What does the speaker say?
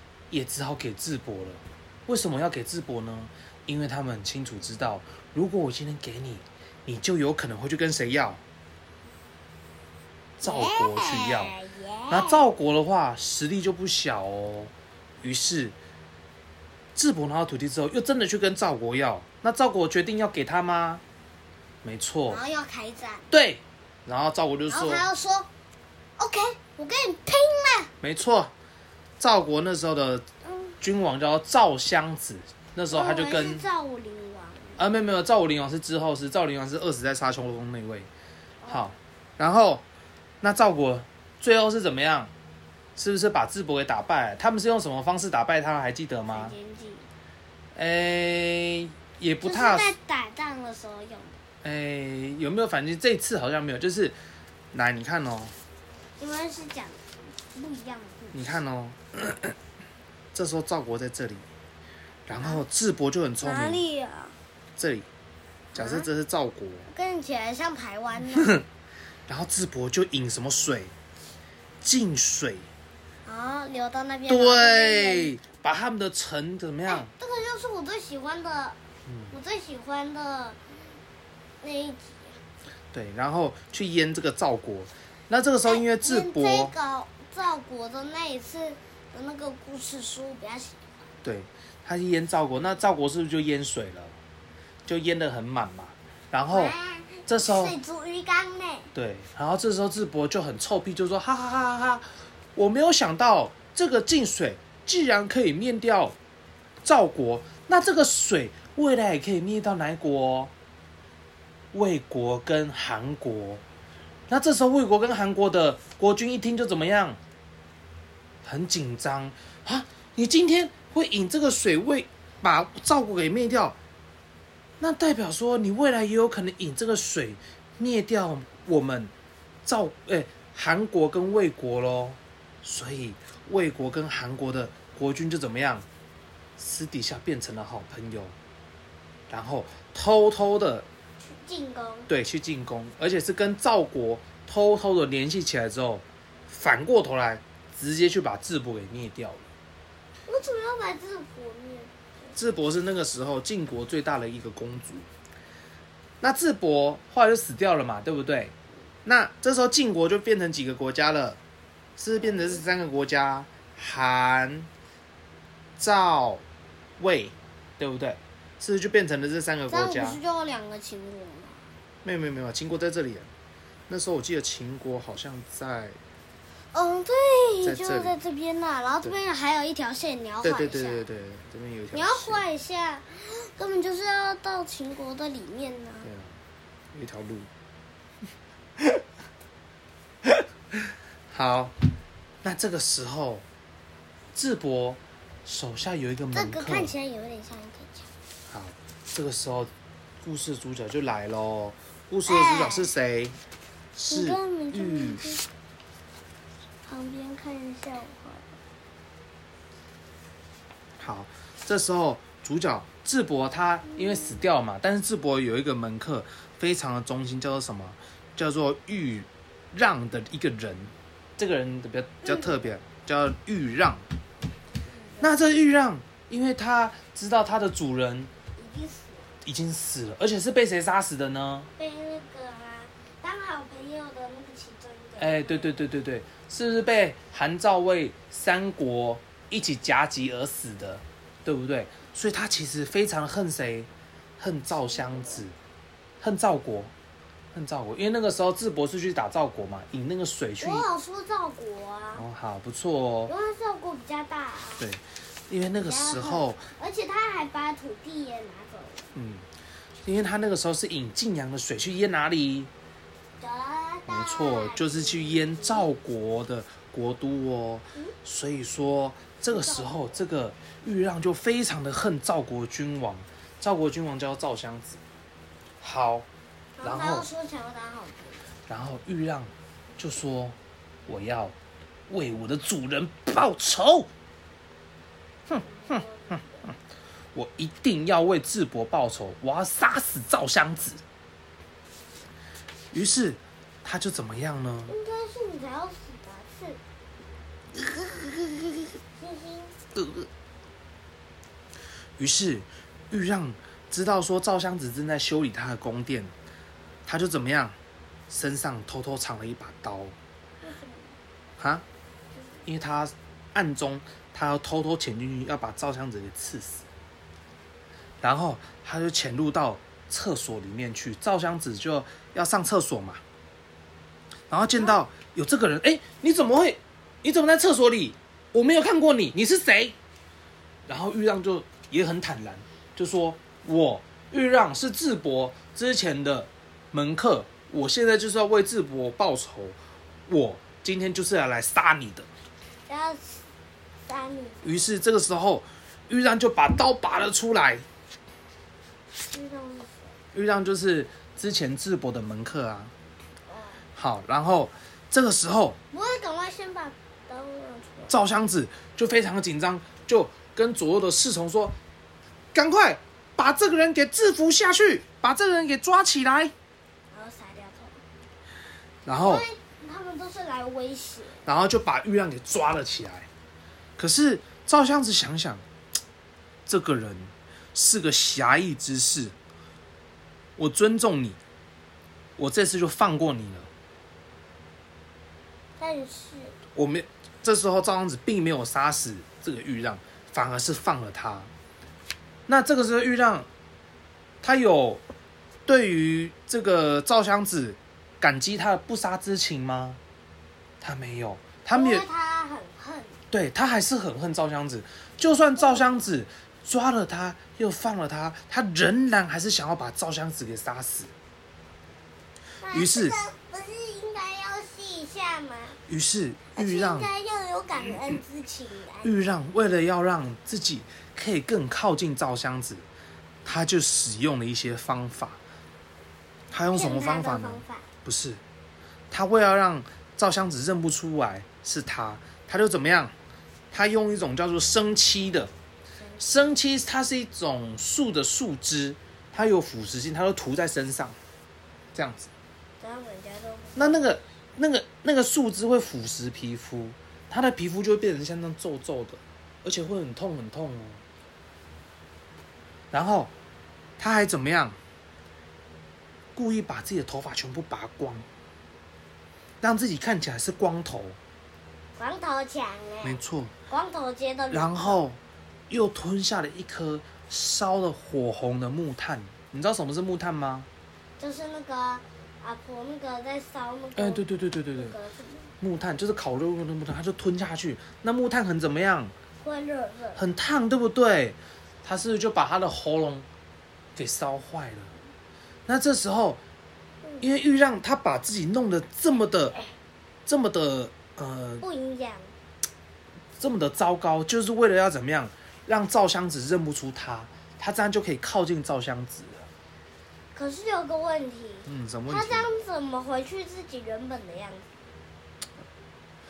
也只好给智伯了。为什么要给智伯呢？因为他们很清楚知道，如果我今天给你，你就有可能会去跟谁要？赵国去要。耶那赵国的话，实力就不小哦。于是，智伯拿到土地之后，又真的去跟赵国要。那赵国决定要给他吗？没错。然后要开战，对，然后赵国就然后说，他又说：“OK，我跟你拼了。没错，赵国那时候的嗯君王叫赵襄子，那”时候他就哦我以为跟是赵武灵王，啊，没有没有，赵武灵王是之后是赵武灵王是饿死在沙丘中那位，好，然后那赵国最后是怎么样？是不是把智伯给打败了？他们是用什么方式打败他？还记得吗很？经济，诶，也不就是踏实在打仗的时候用的。诶，有没有反击？这一次好像没有，就是来你看哦，因为是讲不一样的故事。你看哦， 这时候赵国在这里，然后智伯就很聪啊哪明，里啊？这里，假设这是赵国，跟你起来像台湾呢。 然后智伯就引什么水，进水，然后流到那边。哎对，把他们的城怎么样？嗯这个就是我最喜欢的，我最喜欢的那一集。对，然后去淹这个赵国。那这个时候因为智哎这伯，个赵国的那一次的那个故事书比较喜欢，对，他去淹赵国，那赵国是不是就淹水了？就淹得很满嘛。然后哇这哦时候水族鱼缸呢，对，然后这时候智伯就很臭屁，就说哈哈哈哈哈，我没有想到这个进水既然可以灭掉赵国，那这个水未来也可以灭到哪一国哦？魏国跟韩国。那这时候魏国跟韩国的国君一听就怎么样？很紧张啊！你今天会引这个水位把赵国给灭掉，那代表说你未来也有可能引这个水灭掉我们赵诶、韩国跟魏国喽。所以魏国跟韩国的国君就怎么样，私底下变成了好朋友，然后偷偷的进攻对去进攻，而且是跟赵国偷偷的联系起来之后，反过头来直接去把智伯给灭掉了。我怎么要把这个破灭？智伯是那个时候晋国最大的一个公主。那智伯后来就死掉了嘛，对不对？那这时候晋国就变成几个国家了，是不是变成是三个国家，韩、赵、魏，对不对？是不是就变成了这三个这国样家不？是就有两个秦国吗？没有没有没有，秦国在这里。那时候我记得秦国好像在，嗯，在对，就这里在这边呐、然后这边还有一条线，你要画一对下。对对对对，这边有一条线。你要画一下，根本就是要到秦国的里面呐、对啊，有一条路。好，那这个时候，智伯手下有一个门这客。个看起来有点像一个墙。好，这个时候，故事主角就来喽。故事的主角是谁？哎你是根本就没玉有去旁边看一下我。好，这时候主角智伯他因为死掉嘛，但是智伯有一个门客非常的忠心，叫做什么？叫做豫让的一个人。这个人比较比较特别，叫豫让。那这豫让，因为他知道他的主人已经死了，已经死了，而且是被谁杀死的呢？被那个啊，当好朋友的那个其中一个。哎，对对对对对，是不是被韩赵魏三国一起夹击而死的，对不对？所以他其实非常恨谁？恨赵襄子，恨赵国，恨赵国。因为那个时候智伯是去打赵国嘛，引那个水去。我哦，有说赵国啊，好，不错哦。因为赵国比较大、啊，对，因为那个时候，而且他还把土地也拿走了。嗯，因为他那个时候是引晋阳的水去淹哪里？没没错，就是去淹赵国的国都哦。所以说，这个时候这个豫让就非常的恨赵国君王，赵国君王叫赵襄子。好，然然后后说想要当好朋友，然后豫让就说：“我要为我的主人报仇，我一定要为智伯报仇，我要杀死赵襄子。”于是他就怎么样呢？应该是你才要死吧？是。星星，于是豫让知道说赵襄子正在修理他的宫殿，他就怎么样，身上偷偷藏了一把刀，为什么？哈，因为他暗中他要偷偷潜进去，要把赵襄子给刺死。然后他就潜入到厕所里面去，赵襄子就要上厕所嘛，然后见到有这个人，哎，你怎么会？你怎么在厕所里？我没有看过你，你是谁？然后豫让就也很坦然，就说：“我豫让是智伯之前的门客，我现在就是要为智伯报仇，我今天就是要来杀你的。”要死杀你，于是这个时候，豫让就把刀拔了出来。知道吗？豫让就是之前智伯的门客啊。好，然后这个时候不会，赶快先把刀拿出来。赵襄子就非常的紧张，就跟左右的侍从说：“赶快把这个人给制服下去，把这个人给抓起来。然后杀掉他，”然后，因为哦他们都是来威胁。然后就把豫让给抓了起来。可是赵襄子想想，嘖这个人是个侠义之士，我尊重你，我这次就放过你了。但是我没这时候赵襄子并没有杀死这个豫让，反而是放了他。那这个时候豫让，他有对于这个赵襄子感激他的不杀之情吗？他没有，他没因有为，他很恨，对他还是很恨赵襄子。就算赵襄子抓了他又放了他，他仍然还是想要把赵襄子给杀死。那于是这个不是应该要试一下吗？于是而且豫让应该要有感恩之情啊。豫让为了要让自己可以更靠近赵襄子，他就使用了一些方法。他用什么方法骗他呢的？方法不是，他为了让赵襄子认不出来是他，他就怎么样？他用一种叫做生漆的，生漆它是一种树的树枝，它有腐蚀性，它就涂在身上，这样子。等下人家都不那那个那个那个树枝会腐蚀皮肤，它的皮肤就会变成像那样皱皱的，而且会很痛很痛哦。然后他还怎么样？故意把自己的头发全部拔光，让自己看起来是光头，光头强没哎，错，光头街的然后又吞下了一颗烧的火红的木炭。你知道什么是木炭吗？就是那个阿婆那个在烧那个，哎、对对对对对对那，个什么木炭就是烤肉用的木炭，它就吞下去。那木炭很怎么样？会热热，很烫，对不对？他是不是就把他的喉咙给烧坏了？那这时候，因为玉让他把自己弄得这么的、这么的呃、不影响，这么的糟糕，就是为了要怎么样让赵襄子认不出他，他这样就可以靠近赵襄子了。可是有个问题，嗯，什么问他题这？样怎么回去自己原本的样子？